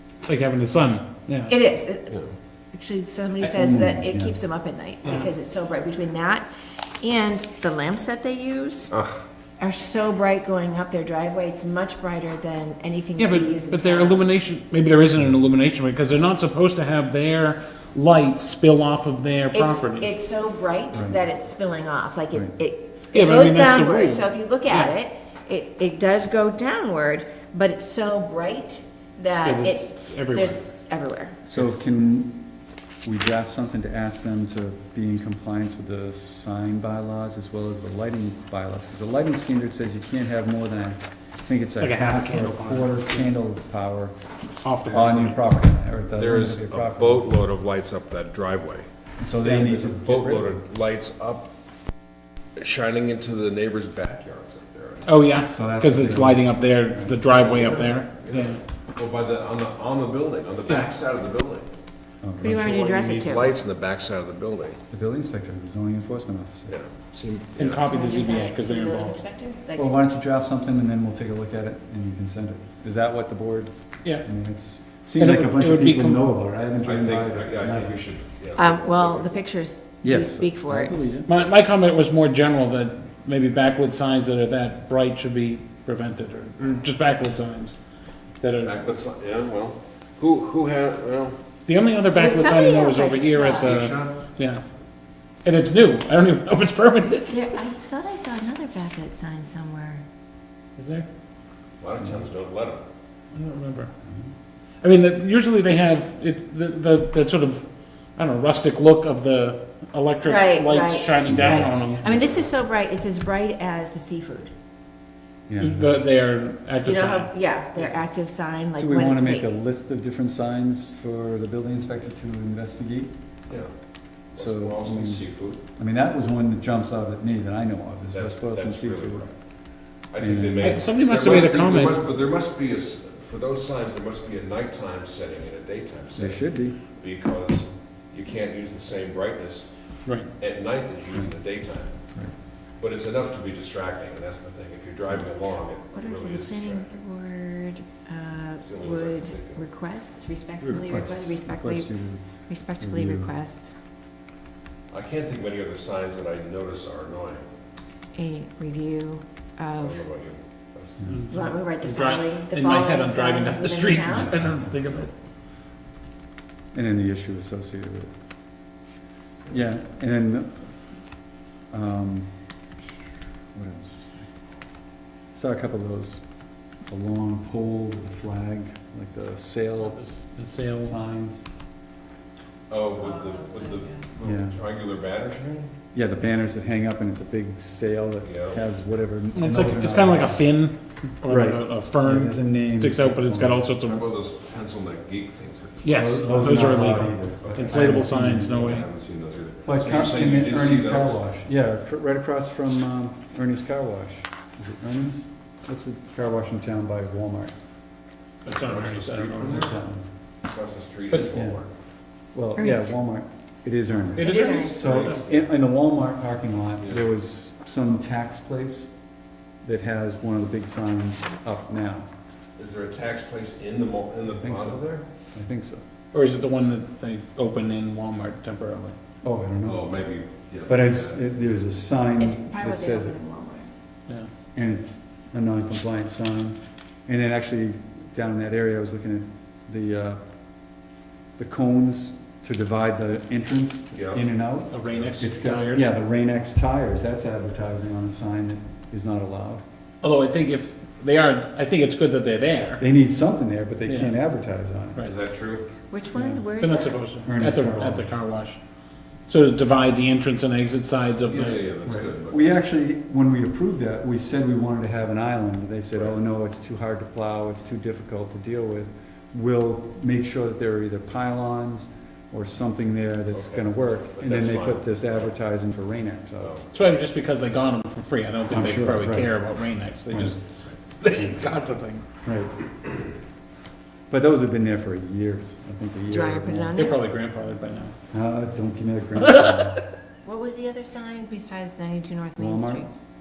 It's like having a son, yeah. it is. It- Yeah. Actually, somebody I- says that it yeah. keeps them up at night because it's so bright between that and the lamps that they use are so bright going up their driveway. It's much brighter than anything Yeah, that we use but, in but their town. illumination, maybe there isn't an illumination, because they're not supposed to have their light spill off of their It's, property. it's so bright that it's spilling off, like it, Right. it, Yeah, it but I goes mean, that's the rule. downward, so if you look at Yeah. it, it, it does go downward, but it's so bright that It is it's, everywhere. there's everywhere. So can we draft something to ask them to be in compliance with the sign bylaws as well as the lighting bylaws? Because the lighting standard says you can't have more than, I think it's Like a a half half or a candle power. quarter candle power Off their on your side. property, or at the There limit is of a your property. boatload of lights up that driveway. So they need There's to a get rid boatload of it. of lights up, shining into the neighbors' backyards up there. Oh, yeah, So that's because the it's big- lighting up there, the driveway up there, yeah. Well, Oh, by the, on the, on the building, on the Yeah. backside of the building. What do you want me to address it to? Lights in the backside of the building, The building inspector, the zoning enforcement officer. yeah. Seem- And yeah. copy the Just ZBA, like because they're the involved. inspector, like- Well, why don't you draft something and then we'll take a look at it and you can send it? Is that what the board, I Yeah, mean, it's, And seems it like a would- bunch it of would be people com- know about it. I haven't I driven think, by yeah, I think it. we should, yeah. Um, well, the pictures do Yes. speak for it. my, my comment was more general, that maybe backlit signs that are that bright should be prevented, or, or just backlit signs that are, Back- that's- Yeah, well, who, who had, well, the only other There's backlit sign I somebody know is else I over here at saw. the, yeah. And it's new, I don't even know if it's permanent. There, I thought I saw another backlit sign somewhere. Is there? a lot of times don't let them. I don't remember. I mean, that- usually they have, it, the, the, that sort of, I don't know, rustic look of the electric Right, lights right, shining down right. on I mean, this is so bright, it's as bright as the seafood. them. The, their You active know sign. how, yeah, their active sign, like. Do we when want to they- make a list of different signs for the building inspector to investigate? Yeah. So, West I Boylston mean- Seafood, I mean, that was one that jumps out at me that I know of, is that's, West Boylston that's really Seafood. right. I think they And- made. Hey, Somebody must have There made a must be- there comment, must- But there must be, a s- for those signs, there must be a nighttime setting and a daytime There setting. should be. Because you can't use the same brightness right, at night that you use in the daytime. Right. But it's enough to be distracting, and that's the thing. If you're driving along, What are it really the is planning distracting. board, uh, It's the only ones I can would think of. request, respectfully request, Request- request respectfully, you- respectfully review. request I can't think of any other signs that I notice are annoying. a review I of, don't know about you. That's- you want me to write the Dri- following, the in my head, following I'm driving signs down within the the street, town? I don't think of it. And then the issue associated with it. Yeah, and then, um, what else was there? Saw a couple of those, a long pole, with a flag, like the sail The sale, signs. Oh, with the, with the little Yeah. triangular banners, you mean? Yeah, the banners that hang up and it's a big sail that Yeah. has whatever. it's like, it's kinda like a fin, or Right. a a Yeah, fern There's a name. sticks out, but it's got all sorts How of, about those pencil neck geek things? that- yes, Those- those are not allowed illegal. either. Okay. Inflatable signs, no I way. haven't seen those either. Like So you're Car- saying you in did see Ernie's those? Car Wash, yeah, tr- right across from um, Ernie's Car Wash. Is it Ernie's? What's the car wash in town by Walmart? That's not What's very- the I don't street know. from What's that one? Across the street But- is Yeah. Walmart. Well, yeah, Ernie's. Walmart, it is Ernie's. It It is is Ernie's. Ernie's. So, in, in the Walmart parking lot, Yeah. there was some tax place that has one of the big signs up now. Is there a tax place in the, mall- in the think so. plaza there? I think so. Or is it the one that they open in Walmart temporarily? Oh, I don't Oh, know. maybe, yeah. But it's, it- there's a sign It's probably that what they says it. open in Walmart. Yeah. and it's a non-compliant sign. And then actually, down in that area, I was looking at the, uh, the cones to divide the entrance Yeah. in and out. The rain X It's got, tires? yeah, the Rain-X tires, that's advertising on a sign that is not allowed. Although I think if, they are, I think it's good that they're there. They need something there, but they Yeah. can't advertise on it. Right. Is that true? Which Yeah. one, where They're not is that? supposed to, at Ernest the, Car Wash. at the car wash. So to divide the entrance and exit sides of Yeah, yeah, the, yeah, that's good. but- We actually, when we approved that, we said we wanted to have an island, but they said, oh, no, it's too hard to plow, it's too difficult to deal with. We'll make sure that there are either pylons or something there that's Okay. gonna work. But And then that's they put fine. this advertising for Rain-X Oh, out. it's probably just because they got them for free, I don't think I'm they sure, probably right. care about rain X, they Right. just, they got the thing. Oh. Right. But those have been there for years, I think a year. Do I or put it more. on They're there? probably grandfathered by now. Uh, don't give me that grandfather. What was the other sign besides ninety-two North Main Walmart? Street?